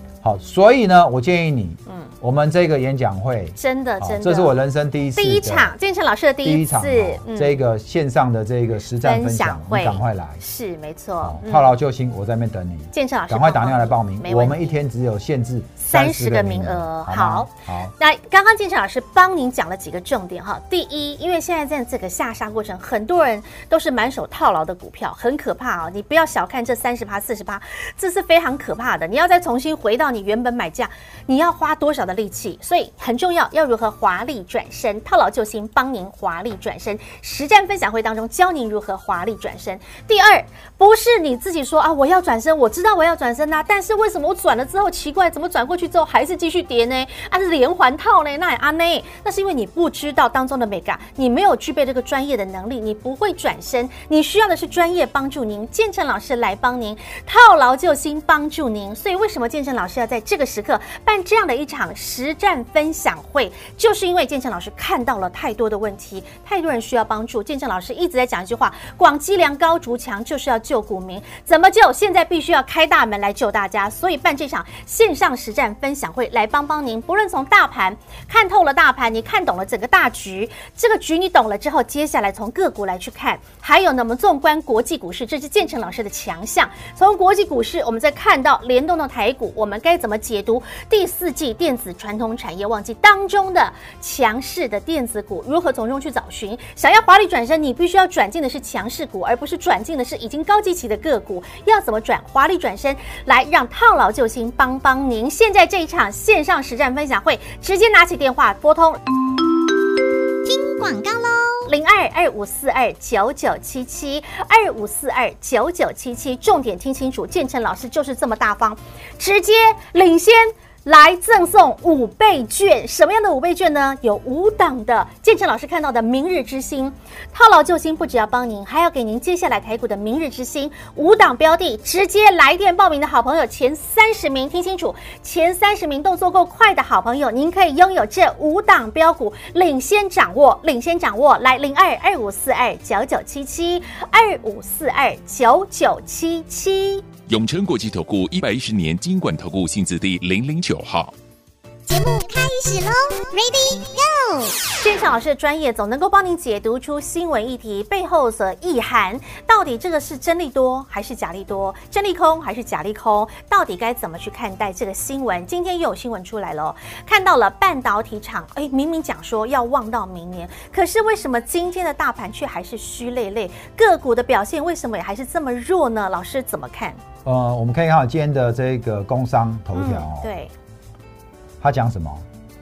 好，所以呢，我建议你，嗯嗯，我们这个演讲会，真的好真的，这是我人生第一次的第一场建成老师的第第一一场次嗯哈，这个线上的这个实战分分享，享会你赶快来，是没好错，嗯套牢救星，我在那边等你。建成老师赶快打电话来报名啊没，我问们题一天只有限制30 30个个名名额额，吗好好，那刚刚建成老师帮您讲了几个重点哈。第一，因为现在在这个下杀过程，很多人都是满手套牢的股票，很可怕哦。你不要小看这三十趴、四十趴，这是非常可怕的。你要再重新回到你原本买价，你要花多少的力气？所以很重要，要如何华丽转身，套牢救星帮您华丽转身。实战分享会当中教您如何华丽转身。第二，不是你自己说啊，我要转身，我知道我要转身呐、啊但是为什么我转了之后奇怪，怎么转过去之后还是继续跌呢？啊，是连环套呢？那也啊呢？那是因为你不知道当中的美感，你没有具备这个专业的能力，你不会转身，你需要的是专业帮助您，建成老师来帮您套牢救星，帮助您。所以为什么建成老师要在这个时刻办这样的一场实战分享会？就是因为建成老师看到了太多的问题，太多人需要帮助。建成老师一直在讲一句话：广积粮，高筑墙，就是要救股民。怎么救？现在必须要开大门来救大家。所以办这场线上实战分享会，来帮帮您。不论从大盘看透了大盘，你看懂了整个大局，这个局你懂了之后，接下来从个股来去看。还有呢，我们纵观国际股市，这是建成老师的强项。从国际股市，我们再看到联动的台股，我们该怎么解读第四季电子传统产业旺季当中的强势的电子股，如何从中去找寻？想要华丽转身，你必须要转进的是强势股，而不是转进的是已经高基期的个股。要怎么转华丽转身，来让套牢救星帮帮您？现在这一场线上实战分享会，直接拿起电话拨通广告喽。零二二五四二九九七七二五四二九九七七，重点听清楚，建成老师就是这么大方，直接领先。来赠送五倍券，什么样的五倍券呢？有五档的，建成老师看到的明日之星，套牢救星不只要帮您，还要给您接下来台股的明日之星五档标的，直接来电报名的好朋友前三十名，听清楚，前三十名动作够快的好朋友，您可以拥有这五档标股，领先掌握，领先掌握。来零二二五四二九九七七二五四二九九七七。永诚国际投顾一百一十年金管投顾新字第零零九号，节目开始喽，Ready Go！现场老师的专业总能够帮您解读出新闻议题背后所意涵，到底这个是真利多还是假利多，真利空还是假利空，到底该怎么去看待这个新闻？今天又有新闻出来了哦，看到了半导体厂，哎，明明讲说要望到明年，可是为什么今天的大盘却还是虚累累，个股的表现为什么也还是这么弱呢？老师怎么看？呃，我们可以看到今天的这个工商头条哦，，嗯对，他讲什么？